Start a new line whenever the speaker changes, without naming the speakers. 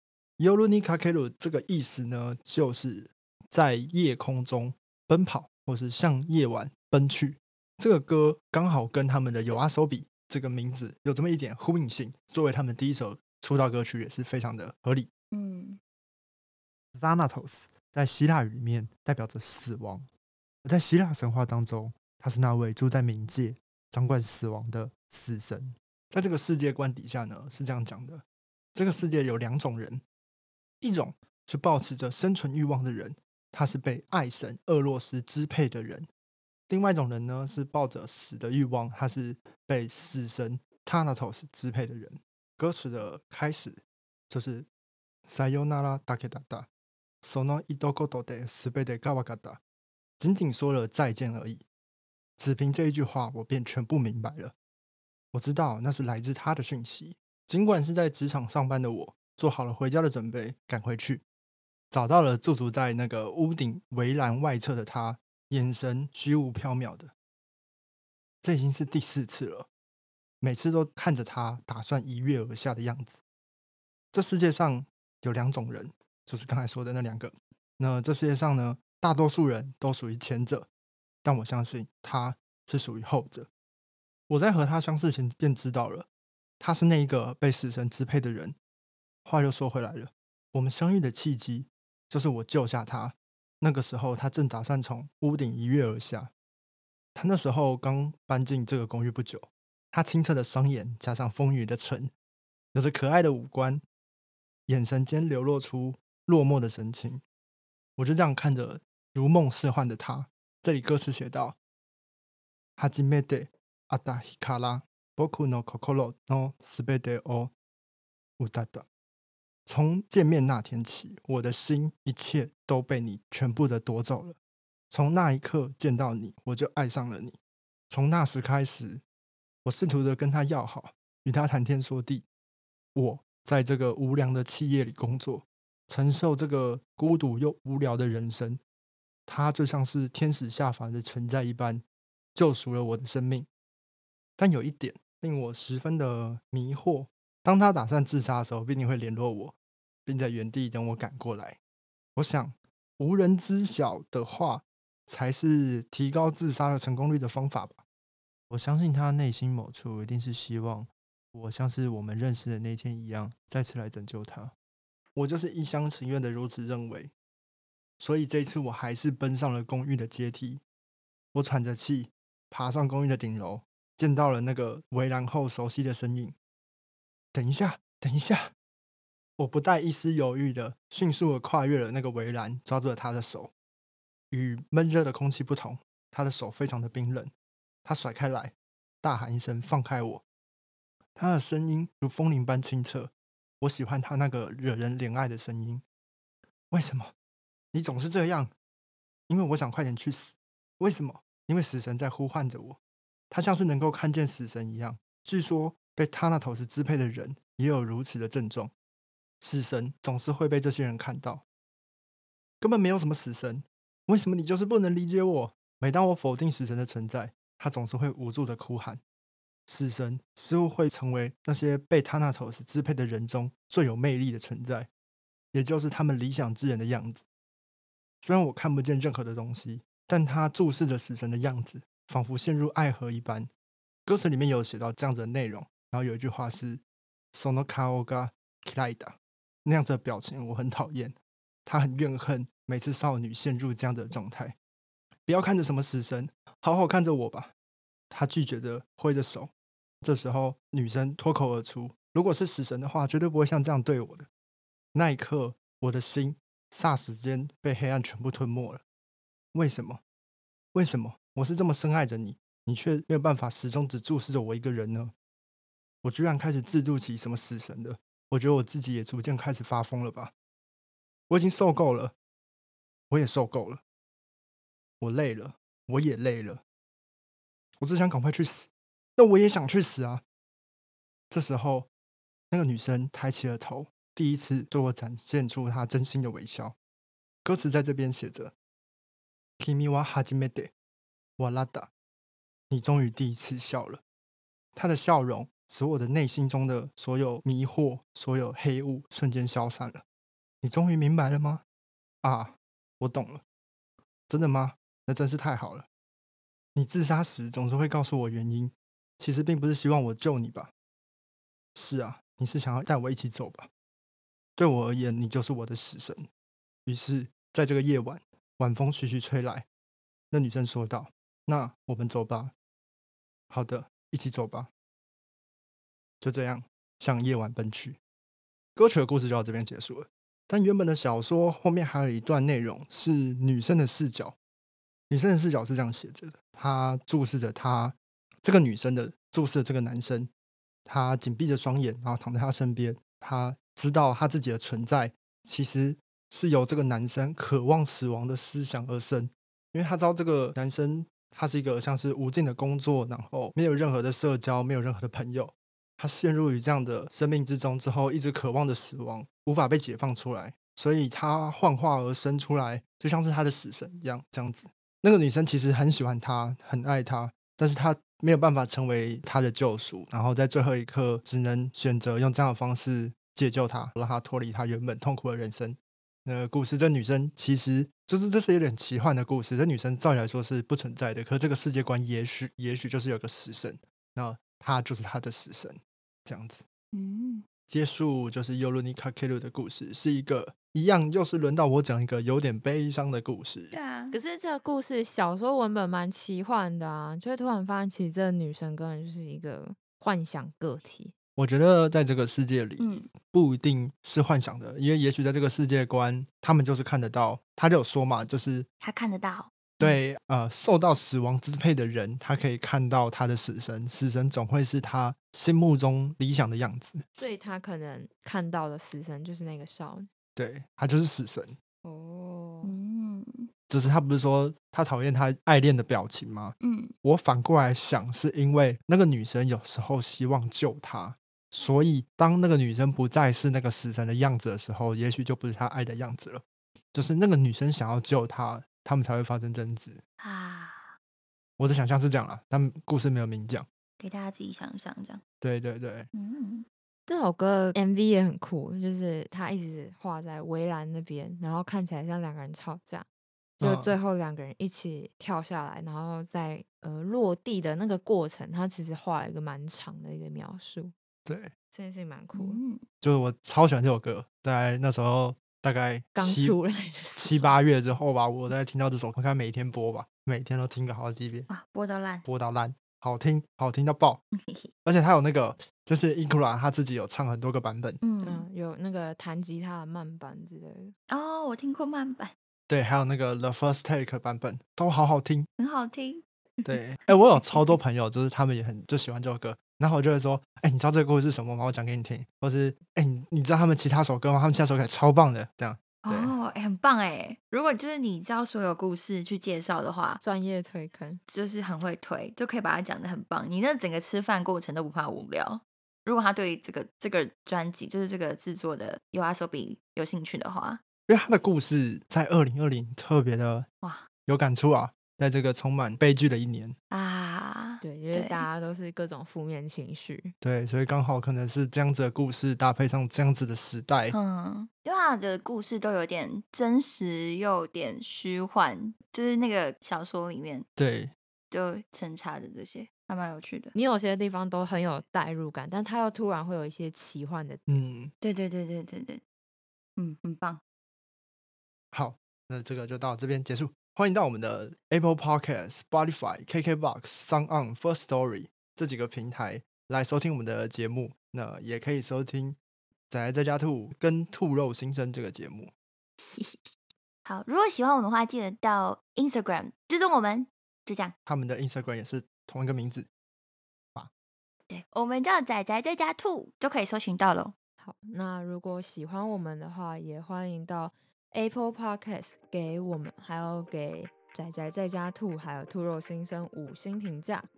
Yoruni Kakeru 这个意思呢，就是在夜空中奔跑，或是向夜晚奔去。这个歌刚好跟他们的有阿手比这个名字有这么一点呼应性，作为他们第一首出道歌曲也是非常的合理。
嗯
，Thanatos 在希腊语里面代表着死亡，而在希腊神话当中，他是那位住在冥界、掌管死亡的死神。在这个世界观底下呢，是这样讲的：这个世界有两种人，一种是保持着生存欲望的人，他是被爱神厄洛斯支配的人；另外一种人呢，是抱着死的欲望，他是被死神 Thanatos 支配的人。歌词的开始就是 Sayonara d a k e d a d a s o n o i d o k o d o d e s u b e d e g a w a k a d a 仅仅说了再见而已。只凭这一句话，我便全部明白了。我知道那是来自他的讯息，尽管是在职场上班的我，做好了回家的准备，赶回去，找到了驻足在那个屋顶围栏外侧的他，眼神虚无缥缈的。这已经是第四次了，每次都看着他打算一跃而下的样子。这世界上有两种人。就是刚才说的那两个。那这世界上呢，大多数人都属于前者，但我相信他是属于后者。我在和他相识前便知道了，他是那一个被死神支配的人。话又说回来了，我们相遇的契机就是我救下他。那个时候，他正打算从屋顶一跃而下。他那时候刚搬进这个公寓不久，他清澈的双眼加上丰腴的唇，有着可爱的五官，眼神间流露出。落寞的神情，我就这样看着如梦似幻的他。这里歌词写道：“哈基梅德阿达希卡拉波库诺可可罗诺斯贝德欧乌达达。”从见面那天起，我的心一切都被你全部的夺走了。从那一刻见到你，我就爱上了你。从那时开始，我试图的跟他要好，与他谈天说地。我在这个无良的企业里工作。承受这个孤独又无聊的人生，他就像是天使下凡的存在一般，救赎了我的生命。但有一点令我十分的迷惑：当他打算自杀的时候，必定会联络我，并在原地等我赶过来。我想，无人知晓的话，才是提高自杀的成功率的方法吧。我相信他内心某处一定是希望我像是我们认识的那天一样，再次来拯救他。我就是一厢情愿的如此认为，所以这一次我还是奔上了公寓的阶梯。我喘着气爬上公寓的顶楼，见到了那个围栏后熟悉的身影。等一下，等一下！我不带一丝犹豫的，迅速的跨越了那个围栏，抓住了他的手。与闷热的空气不同，他的手非常的冰冷。他甩开来，大喊一声：“放开我！”他的声音如风铃般清澈。我喜欢他那个惹人怜爱的声音。为什么？你总是这样？因为我想快点去死。为什么？因为死神在呼唤着我。他像是能够看见死神一样。据说被他那头是支配的人也有如此的症状。死神总是会被这些人看到。根本没有什么死神。为什么你就是不能理解我？每当我否定死神的存在，他总是会无助的哭喊。死神似乎会成为那些被他那头是支配的人中最有魅力的存在，也就是他们理想之人的样子。虽然我看不见任何的东西，但他注视着死神的样子，仿佛陷入爱河一般。歌词里面有写到这样子的内容，然后有一句话是 “sono kaoga kida”，那样子的表情我很讨厌。他很怨恨每次少女陷入这样的状态。不要看着什么死神，好好看着我吧。他拒绝的挥着手。这时候，女生脱口而出：“如果是死神的话，绝对不会像这样对我的。”那一刻，我的心霎时间被黑暗全部吞没了。为什么？为什么我是这么深爱着你，你却没有办法始终只注视着我一个人呢？我居然开始自度起什么死神了。我觉得我自己也逐渐开始发疯了吧。我已经受够了，我也受够了。我累了，我也累了。我只想赶快去死。那我也想去死啊！这时候，那个女生抬起了头，第一次对我展现出她真心的微笑。歌词在这边写着：“Kimi wa hajimete 瓦拉达。”你终于第一次笑了。她的笑容使我的内心中的所有迷惑、所有黑雾瞬间消散了。你终于明白了吗？啊，我懂了。真的吗？那真是太好了。你自杀时总是会告诉我原因，其实并不是希望我救你吧？是啊，你是想要带我一起走吧？对我而言，你就是我的死神。于是，在这个夜晚，晚风徐徐吹来，那女生说道：“那我们走吧。”好的，一起走吧。就这样，向夜晚奔去。歌曲的故事就到这边结束了。但原本的小说后面还有一段内容是女生的视角，女生的视角是这样写着的：她注视着她这个女生的注视着这个男生，她紧闭着双眼，然后躺在他身边。她知道她自己的存在其实是由这个男生渴望死亡的思想而生，因为她知道这个男生他是一个像是无尽的工作，然后没有任何的社交，没有任何的朋友。他陷入于这样的生命之中之后，一直渴望着死亡，无法被解放出来，所以他幻化而生出来，就像是他的死神一样。这样子，那个女生其实很喜欢他，很爱他，但是他没有办法成为他的救赎，然后在最后一刻，只能选择用这样的方式解救他，让他脱离他原本痛苦的人生。那故事，这女生其实就是这是有点奇幻的故事。这女生照理来说是不存在的，可这个世界观也许也许就是有个死神，那她就是她的死神。这样子，
嗯，
结束就是尤伦尼卡 K 鲁的故事，是一个一样，又是轮到我讲一个有点悲伤的故事。
对啊，
可是这个故事小说文本蛮奇幻的啊，就会突然发现，其实这个女生根本就是一个幻想个体。
我觉得在这个世界里，
嗯
不一定是幻想的，因为也许在这个世界观，他们就是看得到。他就有说嘛，就是
他看得到，
对呃，受到死亡支配的人，他可以看到他的死神，死神总会是他心目中理想的样子。
所以他可能看到的死神就是那个少女。
对他就是死神，
哦，
嗯
就是他不是说他讨厌他爱恋的表情吗？
嗯
我反过来想，是因为那个女生有时候希望救他，所以当那个女生不再是那个死神的样子的时候，也许就不是他爱的样子了。就是那个女生想要救他，他们才会发生争执。
啊，
我的想象是这样啦，但故事没有明讲。
给大家自己想象这样，
对对对，
嗯
这首歌 MV 也很酷，就是他一直画在围栏那边，然后看起来像两个人吵架，就
嗯
最后两个人一起跳下来，然后在呃落地的那个过程，他其实画了一个蛮长的一个描述，
对，
这件事情蛮酷的。
嗯，
就是我超喜欢这首歌，在那时候大概
刚
七
出来
七八月之后吧，我在听到这首歌，看每天播吧，每天都听个好几遍，
哇，播到烂，
播到烂，好听，好听到爆。而且它有那个就是伊库拉他自己有唱很多个版本，
嗯
嗯，，
有那个弹吉他的慢版之类的。
哦，我听过慢版，
对，还有那个 The First Take 版本都好好听。
很好听。
对，哎、我有超多朋友，就是他们也很就喜欢这首歌，然后我就会说，哎、你知道这个故事是什么吗？我讲给你听，或是哎、你你知道他们其他首歌吗？他们其他首歌也超棒的，这样。
哦，哎，很棒哎！如果就是你知道所有故事去介绍的话，
专业推坑，
就是很会推，就可以把它讲的很棒。你那整个吃饭过程都不怕无聊。如果他对这个这个专辑，就是这个制作的 U S O B 有兴趣的话，
因为他的故事在二零二零特别的
哇
有感触啊，在这个充满悲剧的一年，
啊，
对，因为大家都是各种负面情绪。
对，所以刚好可能是这样子的故事搭配上这样子的时代，
嗯，因为他的故事都有点真实又有点虚幻，就是那个小说里面
对，
就穿插着这些，还蛮有趣的。
你有些地方都很有代入感，但它又突然会有一些奇幻的。
嗯，
对对对对对对，嗯，很棒。
好，那这个就到这边结束。欢迎到我们的 Apple Podcast、Spotify、KKBox、s o n On、First Story 这几个平台来收听我们的节目。那也可以收听《仔仔在家兔》跟《兔肉新生》这个节目。
好，如果喜欢我们的话，记得到 Instagram 追踪我们，就这样。
他们的 Instagram 也是同一个名字。
对，我们叫仔仔在家兔，就可以搜寻到喽。
好，那如果喜欢我们的话，也欢迎到 Apple Podcast 给我们，还有给仔仔在家兔，还有兔肉新生五星评价。